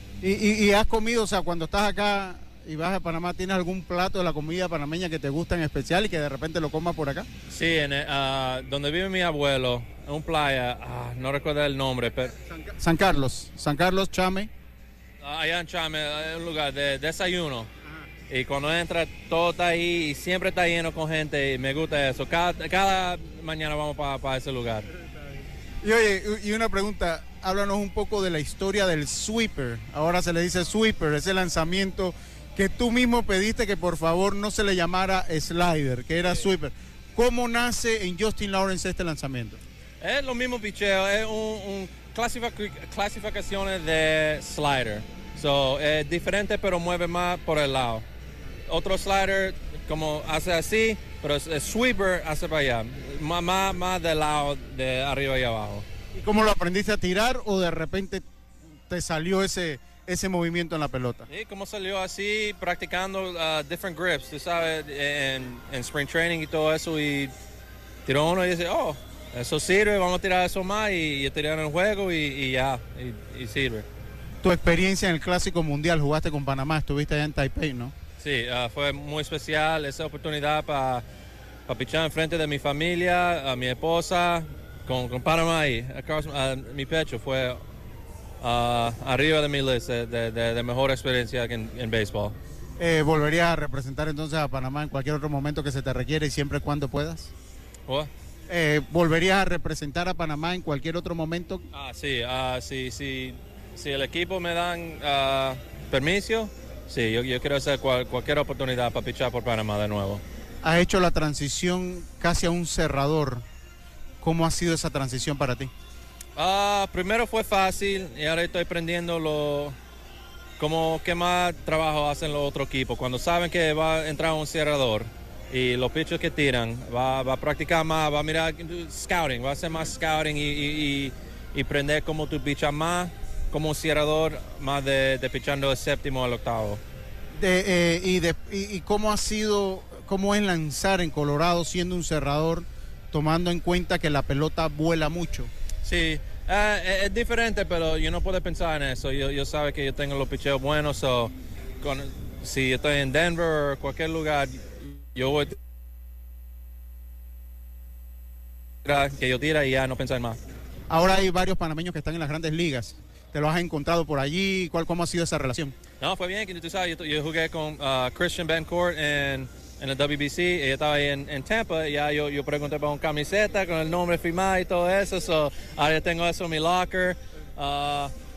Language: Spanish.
¿Y, y, y has comido, o sea, cuando estás acá y vas a Panamá, ¿tienes algún plato de la comida panameña que te gusta en especial y que de repente lo comas por acá? Sí, en, el- ah, donde vive mi abuelo, en un playa, ah, no recuerdo el nombre, pero San Carlos, San Carlos, Chame. allá en Chame, hay un lugar de desayuno. Y cuando entra, todo está ahí y siempre está lleno con gente y me gusta eso. Cada, cada mañana vamos para ese lugar. Y oye, y una pregunta, háblanos un poco de la historia del sweeper. Ahora se le dice sweeper, ese lanzamiento que tú mismo pediste que por favor no se le llamara slider, que era sweeper. ¿Cómo nace en Justin Lawrence este lanzamiento? Es lo mismo picheo, es un, un clasific- clasificaciones de slider. So, es diferente pero mueve más por el lado. Otro slider como hace así, pero es, es sweeper hace para allá. Más, más, más del lado de arriba y abajo. ¿Y cómo lo aprendiste a tirar o de repente te salió ese, ese movimiento en la pelota? Y como salió así, practicando uh, different grips, tú sabes, en, en spring training y todo eso, y tiró uno y dice, oh, eso sirve, vamos a tirar eso más, y, y tirar en el juego y, y ya, y, y sirve. Tu experiencia en el Clásico Mundial, jugaste con Panamá, estuviste allá en Taipei, ¿no? Sí, ah, fue muy especial esa oportunidad para pichar enfrente de mi familia, a mi esposa, con, con Panamá ahí. Across, ah, mi pecho fue ah, arriba de mi lista de, de, de mejor experiencia en, en béisbol. Eh, ¿Volverías a representar entonces a Panamá en cualquier otro momento que se te requiere y siempre cuando puedas? What? Eh, ¿Volverías a representar a Panamá en cualquier otro momento? Ah, sí, ah, sí, sí, si el equipo me dan permiso, sí, yo, yo quiero hacer cual- cualquier oportunidad para pichar por Panamá de nuevo. Has hecho la transición casi a un cerrador. ¿Cómo ha sido esa transición para ti? Ah, primero fue fácil y ahora estoy aprendiendo lo como qué más trabajo hacen los otros equipos. Cuando saben que va a entrar un cerrador y los pitchers que tiran, va, va a practicar más, va a mirar scouting, va a hacer más scouting y, y, y, y aprender cómo tú pichas más como un cerrador, más de, de pichando el séptimo al octavo. De, eh, y, de- y- y cómo ha sido, cómo es lanzar en Colorado siendo un cerrador, tomando en cuenta que la pelota vuela mucho? Sí, eh, es, es diferente, pero yo no puedo pensar en eso. Yo, yo sabe que yo tengo los picheos buenos, so, con- si estoy en Denver o cualquier lugar, yo voy que yo tira y ya no pensar más. Ahora hay varios panameños que están en las grandes ligas. ¿Te los has encontrado por allí? ¿Cuál, ¿Cómo ha sido esa relación? No, fue bien, que tú sabes, yo, yo jugué con ah, Christian Bencourt en, en el WBC, ella estaba ahí en, en Tampa, y ya yo, yo pregunté por una camiseta con el nombre firmado y todo eso, so, ahora tengo eso en mi locker. Ah,